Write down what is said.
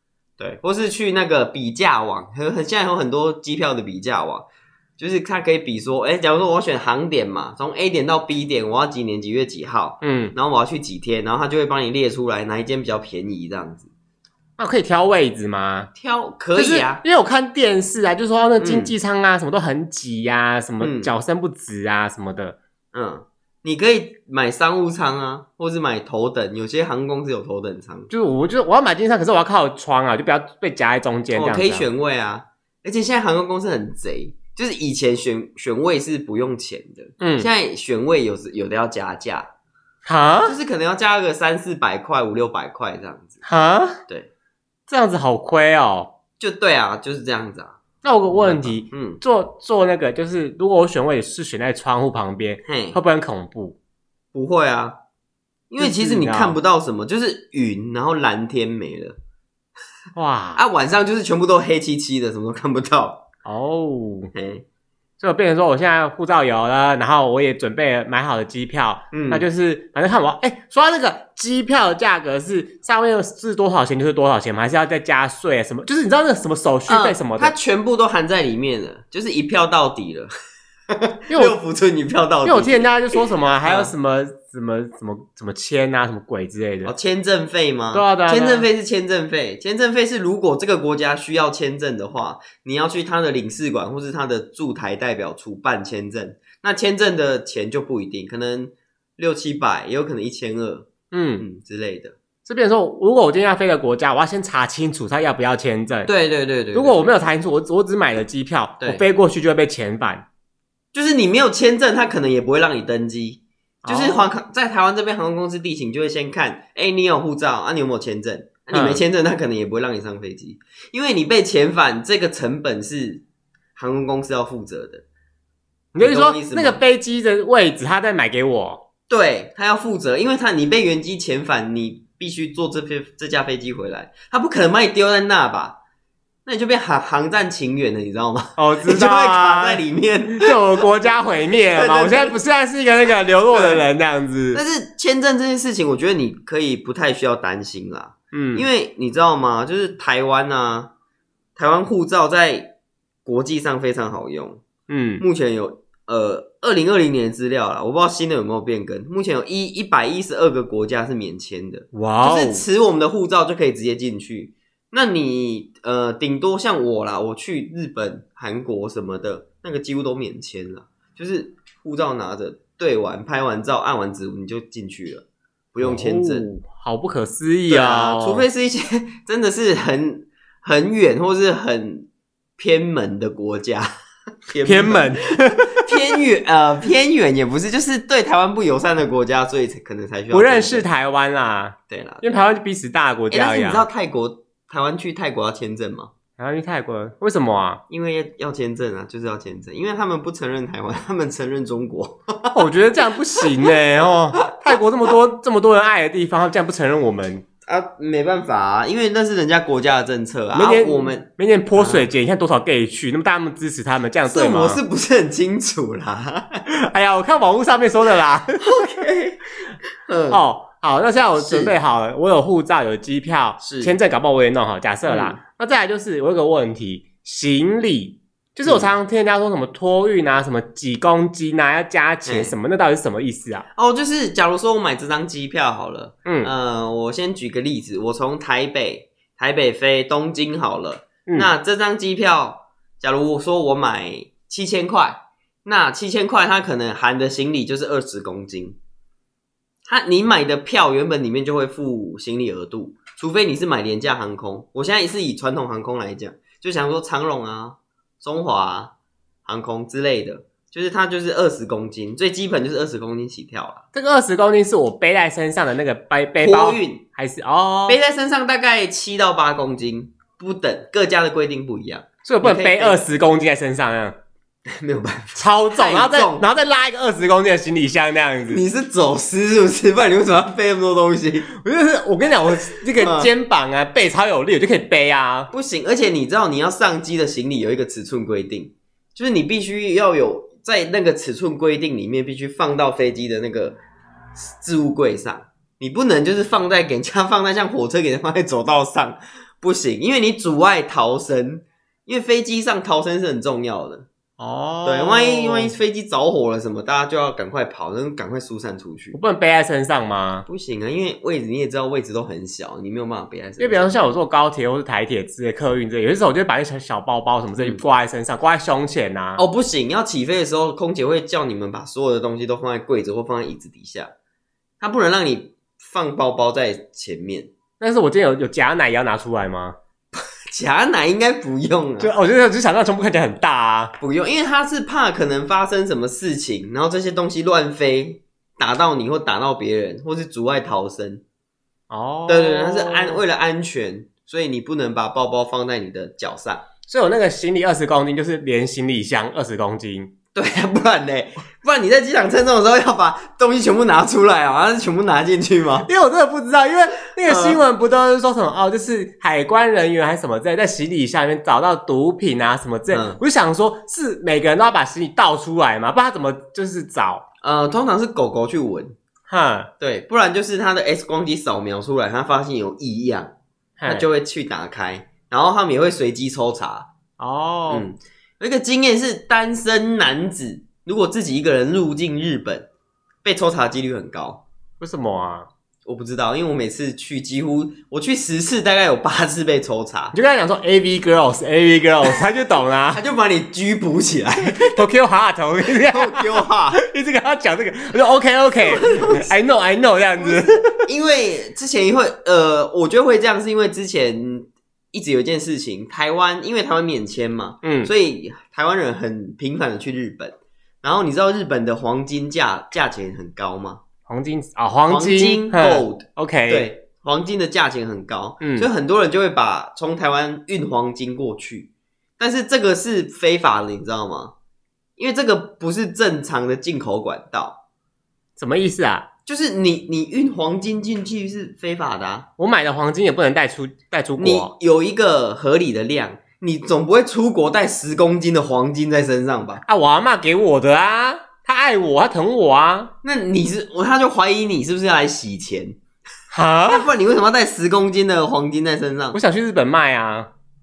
对，或是去那个比价网，很很现在有很多机票的比价网，就是它可以比说，哎，假如说我要选航点嘛，从 A 点到 B 点，我要几年几月几号，嗯，然后我要去几天，然后它就会帮你列出来哪一间比较便宜这样子。那我可以挑位置吗？挑可以啊，就是、因为我看电视啊，就说那经济舱啊，什么都很挤呀、什么嗯脚伸不直啊，什么的。嗯，你可以买商务舱啊，或是买头等，有些航空公司有头等舱。就是我就是我要买经济舱，可是我要靠窗啊，就不要被夹在中间这哦，样子啊、可以选位啊，而且现在航空公司很贼，就是以前选选位是不用钱的，嗯，现在选位有时有的要加价，哈就是可能要加个三四百块、五六百块这样子。哈，对，这样子好亏哦。就对啊，就是这样子啊。那我有个问题，嗯，坐坐那个就是，如果我选位是选在窗户旁边，嘿会，不会很恐怖？不会啊，因为其实你就是啊看不到什么，就是云，然后蓝天没了哇，啊，晚上就是全部都黑漆漆的，什么都看不到。哦，嘿，所以我变成说我现在护照有了，然后我也准备买好了机票，嗯那就是反正看我哎、说到那个机票的价格是上面是多少钱就是多少钱吗？还是要再加税啊什么？就是你知道那个什么手续费嗯什么的，它全部都含在里面了，就是一票到底了，因为我 六福村一票到因底。为我听人家就说什嗯么还有什么什么什么什么签啊什么鬼之类哦，的，签证费吗？对啊对啊对啊签证费是签证费，签证费是如果这个国家需要签证的话，你要去他的领事馆或是他的驻台代表处办签证。那签证的钱就不一定，可能六七百，也有可能一千二，嗯，嗯之类的。这变成说如果我今天要飞的国家，我要先查清楚他要不要签证，对对对对，如果我没有查清楚，我只我只买了机票，对我飞过去就会被遣返。就是你没有签证，他可能也不会让你登机。就是哦航空在台湾这边航空公司地勤就会先看，哎、你有护照啊，你有没有签证？啊、你没嗯签证，他可能也不会让你上飞机，因为你被遣返这个成本是航空公司要负责的。你就是你懂说我意思吗那个飞机的位置，他再买给我。对他要负责，因为他你被原机遣返，你必须坐这飞这架飞机回来，他不可能把你丢在那吧？那你就变航航站情缘了，你知道吗？哦，你知就道会卡啊，在里面。就我国家毁灭了嘛。对对对我现在不现在是一个那个流落的人这样但子。是签证这件事情，我觉得你可以不太需要担心啦，嗯，因为你知道吗？就是台湾啊，台湾护照在国际上非常好用，嗯目前有呃二零二零年的资料啦，我不知道新的有没有变更，目前有一一百一十二个国家是免签的。哇哦就是持我们的护照就可以直接进去。那你呃，顶多像我啦，我去日本、韩国什么的，那个几乎都免签了，就是护照拿着对完、拍完照、按完指纹你就进去了，不用签证。哦好不可思议对啊！啊，除非是一些 真的是很很远或是很偏门的国家， 偏门偏远呃偏远也不是，就是对台湾不友善的国家，所以才可能才需要不认识签证。台湾啦，对啦，因为台湾是彼此大的国欸但家是你呀知。道泰国台湾去泰国要签证吗？台湾去泰国为什么啊？因为要要签证啊，就是要签证，因为他们不承认台湾， 他们承认中国。哦我觉得这样不行呢。哦，泰国这么多这么多人爱的地方，他们竟然不承认我们。啊，没办法啊，因为那是人家国家的政策啊。明年啊我们明年泼水节，你看多少 gay 去，那么大家那么支持他们，这样是啊对吗？我是不是很清楚啦？ 哎呀，我看网络上面说的啦。嗯，哦，好，那现在我准备好了，我有护照，有机票，是嗯签证，搞不好我也弄好。假设啦，那再来就是我有个问题，行李就是嗯我常常听人家说什么托运啊，什么几公斤啊，要加钱嗯什么，那到底是什么意思啊？哦，就是假如说我买这张机票好了，嗯呃，我先举个例子，我从台北台北飞东京好了，嗯那这张机票，假如我说我买七千块，那七千块它可能含的行李就是二十公斤。它你买的票原本里面就会附行李额度，除非你是买廉价航空。我现在也是以传统航空来讲，就想说长荣啊、中华啊、航空之类的，就是它就是二十公斤，最基本就是二十公斤起跳了。这个二十公斤是我背在身上的那个背背包托，运还是哦？背在身上大概七到八公斤不等，各家的规定不一样， 所以我不能你可以背背二十公斤在身上，那样没有办法。超重，太然后再重然后再拉一个二十公斤的行李箱那样子。你是走私是不是？不然你为什么要背那么多东西？我就是我跟你讲，我这个嗯肩膀啊背超有力，我就可以背啊。不行，而且你知道你要上机的行李有一个尺寸规定，就是你必须要有在那个尺寸规定里面必须放到飞机的那个置物柜上，你不能就是放在给人家放在像火车给人家放在走道上，不行，因为你阻碍逃生，因为飞机上逃生是很重要的。哦对，万一万一飞机着火了什么，大家就要赶快跑，能赶快疏散出去我。不能背在身上吗？不行啊，因为位置你也知道，位置都很小，你没有办法背在身因为上。比方说像我坐高铁或是台铁之类客运之类，有些时候我就会把一些小包包什么之类挂在身上，挂在胸前呐、啊。嗯哦，不行，要起飞的时候，空姐会叫你们把所有的东西都放在柜子或放在椅子底下，她不能让你放包包在前面。但是我今天有有夹奶也要拿出来吗？嗯夹奶应该不用就哦啊，我觉得就想让胸部看起来很大啊。不用，因为她是怕可能发生什么事情，然后这些东西乱飞，打到你或打到别人，或是阻碍逃生。哦，对对，对它是安为了安全，所以你不能把包包放在你的脚上。所以我那个行李二十公斤就是连行李箱二十公斤。对啊，不然呢？不然你在机场称重的时候要把东西全部拿出来啊，然后全部拿进去吗？因为我真的不知道，因为那嗯个新闻不都是说什么、哦，就是海关人员还是什么之类，在行李箱里面找到毒品啊什么之类，嗯我就想说，是每个人都要把行李倒出来嘛，不然他怎么就是找？呃，通常是狗狗去闻，哼，对，不然就是它的 X 光机扫描出来，它发现有异样，它哼就会去打开，然后他们也会随机抽查。哦，嗯，有一个经验是单身男子如果自己一个人入境日本，被抽查几率很高。为什么啊？我不知道，因为我每次去几乎我去十次，大概有八次被抽查你，就跟他讲说 A V girls A V girls，他 就懂啦、他就把你拘捕起来， Tokyo Heart，我跟你讲， 丢哈。一直跟他讲这个，我说 OK OK，I know I know 这样子，因为之前会呃，我觉得会这样，是因为之前一直有一件事情，台湾因为台湾免签嘛，嗯，所以台湾人很频繁的去日本。然后你知道日本的黄金价价钱很高吗？黄金啊、黄金黄金哼 gold OK，对，黄金的价钱很高，嗯所以很多人就会把从台湾运黄金过去，但是这个是非法的，你知道吗？因为这个不是正常的进口管道，什么意思啊？就是你你运黄金进去是非法的、啊，我买的黄金也不能啊带出带出你国有一个合理的量，你总不会出国带十公斤的黄金在身上吧？啊！我阿妈给我的啊，她爱我，她疼我啊。那你是我他就怀疑你是不是要来洗钱，那哈，不然你为什么要带十公斤的黄金在身上我？想去日本卖啊，